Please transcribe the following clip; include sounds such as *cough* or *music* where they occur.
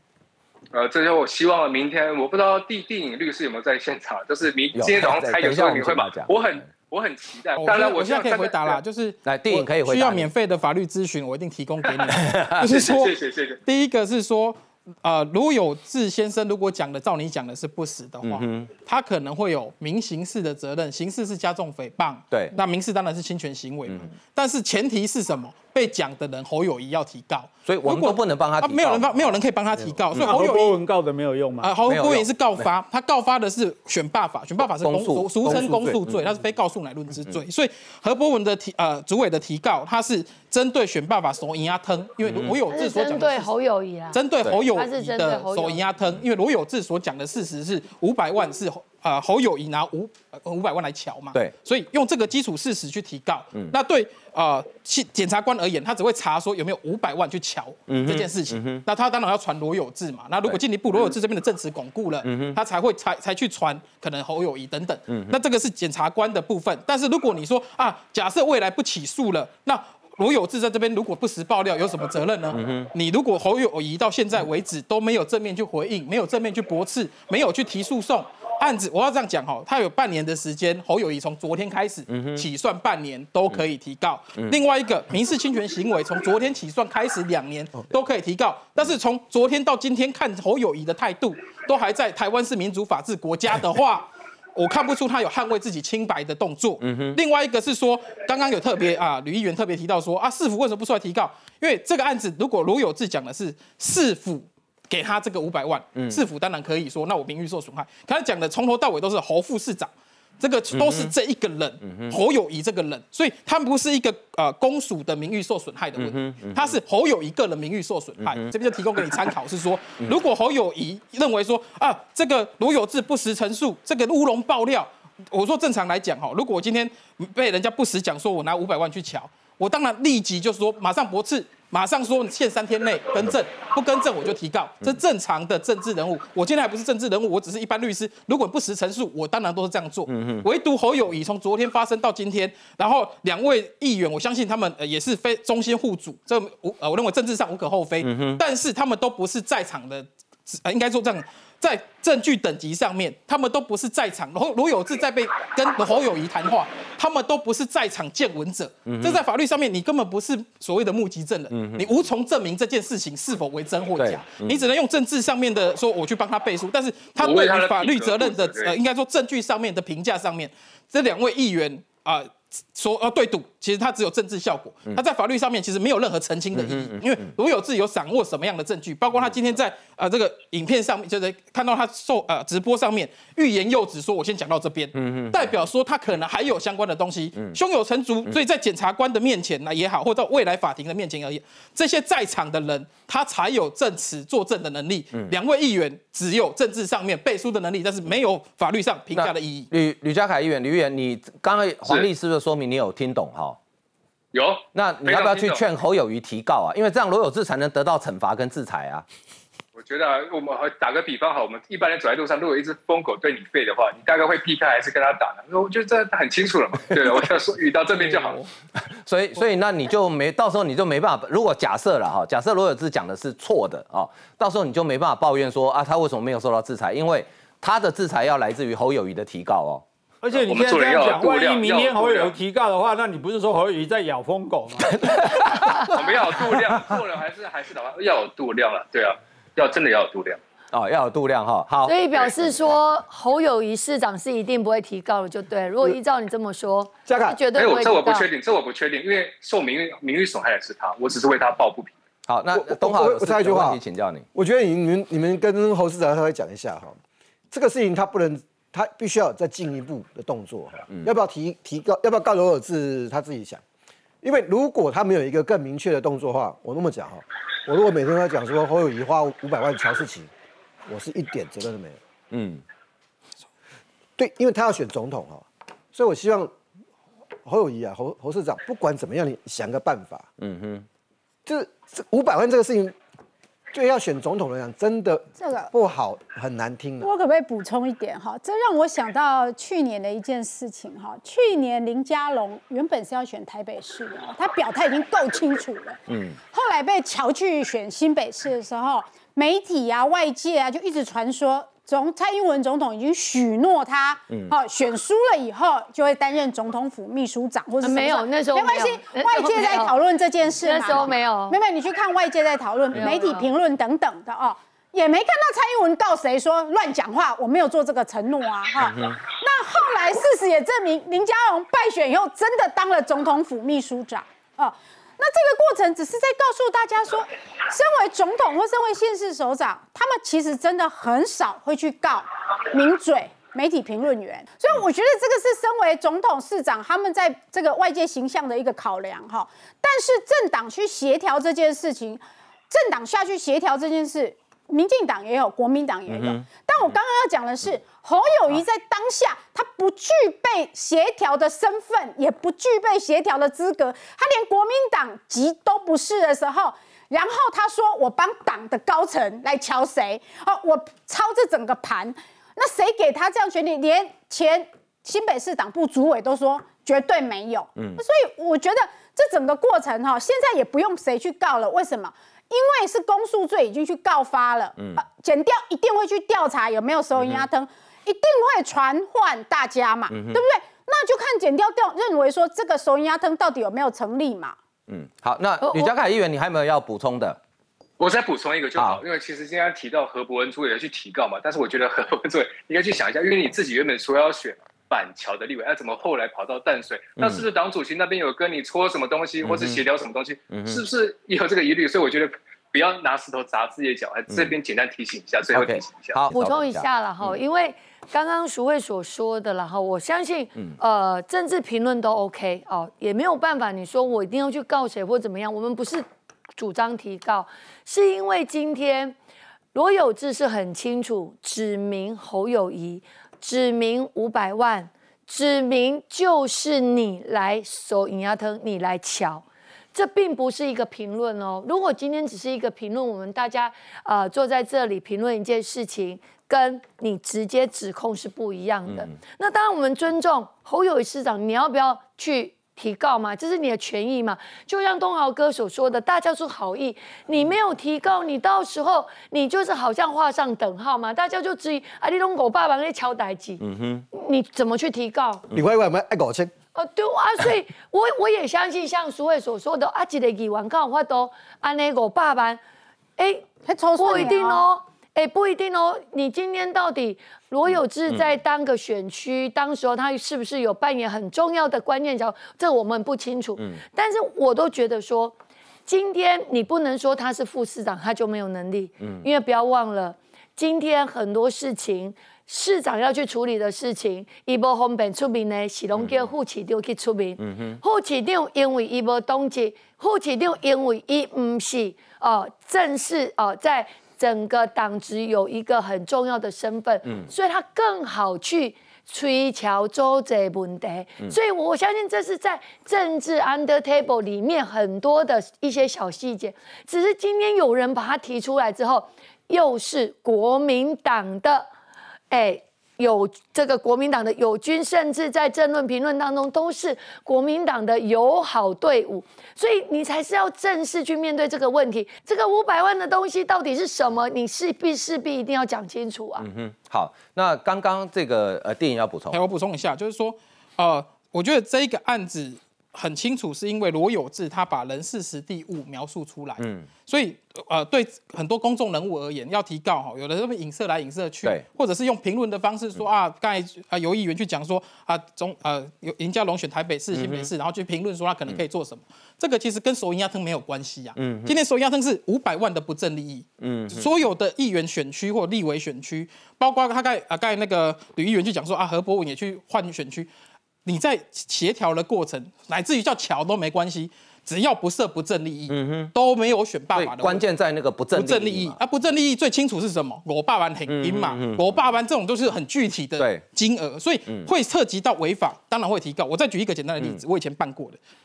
呃，这就我希望明天，我不知道地地影律师有没有在现场，就是明今天早上开有时候你会吗？我很我很期待。当然，我现在可以回答了，就是来电影可以回答。需要免费的法律咨询，我一定提供给你。*laughs* 就是说，谢谢谢谢。第一个是说。呃，卢有志先生如果讲的照你讲的是不实的话，他可能会有民刑事的责任，刑事是加重诽谤，对，那民事当然是侵权行为嘛，但是前提是什么？被讲的人侯友谊要提告，所以我们都不能帮他提告，没有人帮，没有人可以帮他提告，所以侯友谊告的没有用吗？啊，侯友谊是告发，他告发的是选罢法，选罢法是公诉，俗称公诉罪，他是非告诉乃论之罪，所以何伯文的提呃主委的提告，他是针对选罢法所银压吞，因为罗有志所讲的针对侯友谊啊，针对侯友谊的所银压吞，因为罗有志所讲的事实是五百万是。呃，侯友谊拿五五百万来瞧嘛，对，所以用这个基础事实去提告，嗯，那对呃检检察官而言，他只会查说有没有五百万去瞧这件事情，那他当然要传罗有志嘛，那如果进一步罗有志这边的证词巩固了，他才会才才去传可能侯友谊等等，那这个是检察官的部分，但是如果你说啊，假设未来不起诉了，那罗有志在这边如果不实爆料，有什么责任呢？你如果侯友谊到现在为止都没有正面去回应，没有正面去驳斥，没有去提诉讼。案子我要这样讲哈，他有半年的时间，侯友谊从昨天开始起算半年都可以提告。另外一个民事侵权行为，从昨天起算开始两年都可以提告。但是从昨天到今天看侯友谊的态度，都还在台湾是民主法治国家的话，*laughs* 我看不出他有捍卫自己清白的动作。另外一个是说，刚刚有特别啊，吕议员特别提到说啊，市府为什么不出来提告？因为这个案子如果卢有志讲的是市府。给他这个五百万，市府当然可以说，那我名誉受损害。他讲的从头到尾都是侯副市长，这个都是这一个人，侯友谊这个人，所以他不是一个呃公署的名誉受损害的问题，他是侯友谊个人名誉受损害。这边就提供给你参考，是说如果侯友谊认为说啊，这个罗有志不实陈述，这个乌龙爆料，我说正常来讲哈，如果我今天被人家不实讲说我拿五百万去瞧，我当然立即就说马上驳斥。马上说限三天内更正，不更正我就提告，这正常的政治人物。我今天还不是政治人物，我只是一般律师。如果不实陈述，我当然都是这样做。唯独侯友谊从昨天发生到今天，然后两位议员，我相信他们也是非忠心护主，这无呃，我认为政治上无可厚非。但是他们都不是在场的，呃，应该说这样。在证据等级上面，他们都不是在场。罗罗有志在被跟侯友谊谈话，他们都不是在场见闻者。这在法律上面，你根本不是所谓的目击证人，你无从证明这件事情是否为真或假。你只能用政治上面的说，我去帮他背书。但是他对于法律责任的，呃，应该说证据上面的评价上面，这两位议员啊。说呃对赌，其实它只有政治效果，它在法律上面其实没有任何澄清的意义，因为卢有志有掌握什么样的证据，包括他今天在呃这个影片上面，就是看到他受呃直播上面欲言又止，说我先讲到这边，代表说他可能还有相关的东西，胸有成竹，所以在检察官的面前呢也好，或者未来法庭的面前而言，这些在场的人他才有证词作证的能力，两位议员只有政治上面背书的能力，但是没有法律上评价的意义。吕吕家凯议员，吕议员，你刚刚黄律师的说明你有听懂哈？有。那你要不要去劝侯友谊提告啊？因为这样罗有志才能得到惩罚跟制裁啊。我觉得我们打个比方哈，我们一般人走在路上，如果一只疯狗对你吠的话，你大概会避开还是跟他打呢？我觉得这很清楚了嘛。*laughs* 对，我想说遇到这边就好了。*laughs* 所以，所以那你就没到时候你就没办法。如果假设了哈，假设罗有志讲的是错的啊，到时候你就没办法抱怨说啊，他为什么没有受到制裁？因为他的制裁要来自于侯友谊的提告哦。而且你现在这样讲，万一明天侯友提告的话，那你不是说侯友在咬疯狗吗？*laughs* 我们要有度量，做人还是还是的话要有度量了，对啊，要真的要有度量。哦，要有度量哈。好，所以表示说侯友谊市长是一定不会提告的，就对。如果依照你这么说，嘉凯绝对不会这我不确定，这我不确定，因为受名誉名誉损害的是他，我只是为他抱不平。好，那东豪，我插一句话，请教你。我觉得你们你们跟侯市长稍微讲一下哈，这个事情他不能，他必须要再进一步的动作哈，要不要提提高，要不要告罗尔志他自己想，因为如果他没有一个更明确的动作的话，我那么讲哈，我如果每天都讲说侯友谊花五百万乔事情，我是一点责任都没有。嗯，对，因为他要选总统哈，所以我希望侯友谊啊，侯侯市长不管怎么样，你想个办法。嗯哼。就是五百万这个事情，对要选总统来讲，真的这个不好，很难听我可不可以补充一点哈？这让我想到去年的一件事情哈。去年林佳龙原本是要选台北市的，他表态已经够清楚了。嗯。后来被乔去选新北市的时候，媒体啊、外界啊就一直传说。总蔡英文总统已经许诺他，好选输了以后就会担任总统府秘书长，或者没有那时候没关系，外界在讨论这件事那时候没有，妹妹你去看外界在讨论，媒体评论等等的哦，也没看到蔡英文告谁说乱讲话，我没有做这个承诺啊哈。那后来事实也证明，林佳龙败选以后真的当了总统府秘书长哦。那这个过程只是在告诉大家说，身为总统或身为县市首长，他们其实真的很少会去告名嘴、媒体评论员。所以我觉得这个是身为总统、市长他们在这个外界形象的一个考量哈。但是政党去协调这件事情，政党下去协调这件事。民进党也有，国民党也有，但我刚刚要讲的是，侯友谊在当下他不具备协调的身份，也不具备协调的资格，他连国民党籍都不是的时候，然后他说我帮党的高层来瞧谁，哦，我操这整个盘，那谁给他这样权利？连前新北市党部主委都说绝对没有，嗯，所以我觉得这整个过程哈，现在也不用谁去告了，为什么？因为是公诉罪已经去告发了，嗯，检调一定会去调查有没有收银压灯，一定会传唤大家嘛，对不对？那就看检调调认为说这个收银压灯到底有没有成立嘛。嗯，好，那吕家凯议员，你还有没有要补充的？我再补充一个就好，因为其实今天提到何伯文主委要去提告嘛，但是我觉得何伯文主委应该去想一下，因为你自己原本说要选。板桥的立委，哎，怎么后来跑到淡水？那是不是党主席那边有跟你搓什么东西，或是协调什么东西？是不是也有这个疑虑？所以我觉得不要拿石头砸自己的脚。哎，这边简单提醒一下，最后提醒一下，好，补充一下了哈。因为刚刚淑慧所说的了哈，我相信，呃，政治评论都 OK 哦，也没有办法。你说我一定要去告谁或怎么样？我们不是主张提告，是因为今天罗有志是很清楚指明侯友谊。指明五百万，指明就是你来收银牙疼，你来瞧，这并不是一个评论哦。如果今天只是一个评论，我们大家呃坐在这里评论一件事情，跟你直接指控是不一样的。那当然，我们尊重侯友谊市长，你要不要去？提告嘛，这是你的权益嘛？就像东豪哥所说的，大家是好意，你没有提告，你到时候你就是好像画上等号嘛？大家就质疑啊，你弄狗爸爸那敲代机，嗯哼，你怎么去提告？你会为什么爱搞清？哦，对啊，所以我 *laughs* 我也相信像苏伟所说的，啊，一个议员靠法都安那个爸爸，哎，不一定哦。哎，不一定哦。你今天到底罗有志在当个选区，当时候他是不是有扮演很重要的关键角？这我们不清楚。嗯，但是我都觉得说，今天你不能说他是副市长，他就没有能力。嗯，因为不要忘了，今天很多事情市长要去处理的事情，一波方便出名呢，是拢叫副市长去出名。嗯哼，副市长因为一波东西，副市长因为伊唔是哦正式哦在。整个党职有一个很重要的身份，嗯，所以他更好去推敲周这问题，所以我相信这是在政治 under table 里面很多的一些小细节，只是今天有人把它提出来之后，又是国民党的，哎。有这个国民党的友军，甚至在政论评论当中都是国民党的友好队伍，所以你才是要正式去面对这个问题。这个五百万的东西到底是什么？你势必势必一定要讲清楚啊。嗯哼，好，那刚刚这个呃电影要补充，我补充一下，就是说，呃，我觉得这一个案子。很清楚，是因为罗有志他把人事实地物描述出来，嗯，所以呃，对很多公众人物而言，要提告哈，有的时候影射来影射去，或者是用评论的方式说啊，刚才啊有议员去讲说啊，中呃有林佳龙选台北市、新北市，然后去评论说他可能可以做什么，这个其实跟首银压腾没有关系啊，嗯，今天首银压腾是五百万的不正利益，嗯，所有的议员选区或立委选区，包括他盖啊盖那个吕议员去讲说啊，何伯文也去换选区。你在协调的过程，乃至于叫桥都没关系，只要不设不正利益，嗯哼，都没有选爸爸的。关键在那个不正不正利益啊，不正利益最清楚是什么？我爸爸很阴嘛，我爸爸这种都是很具体的金额，所以会涉及到违法，当然会提告。我再举一个简单的例子，我以前办过的，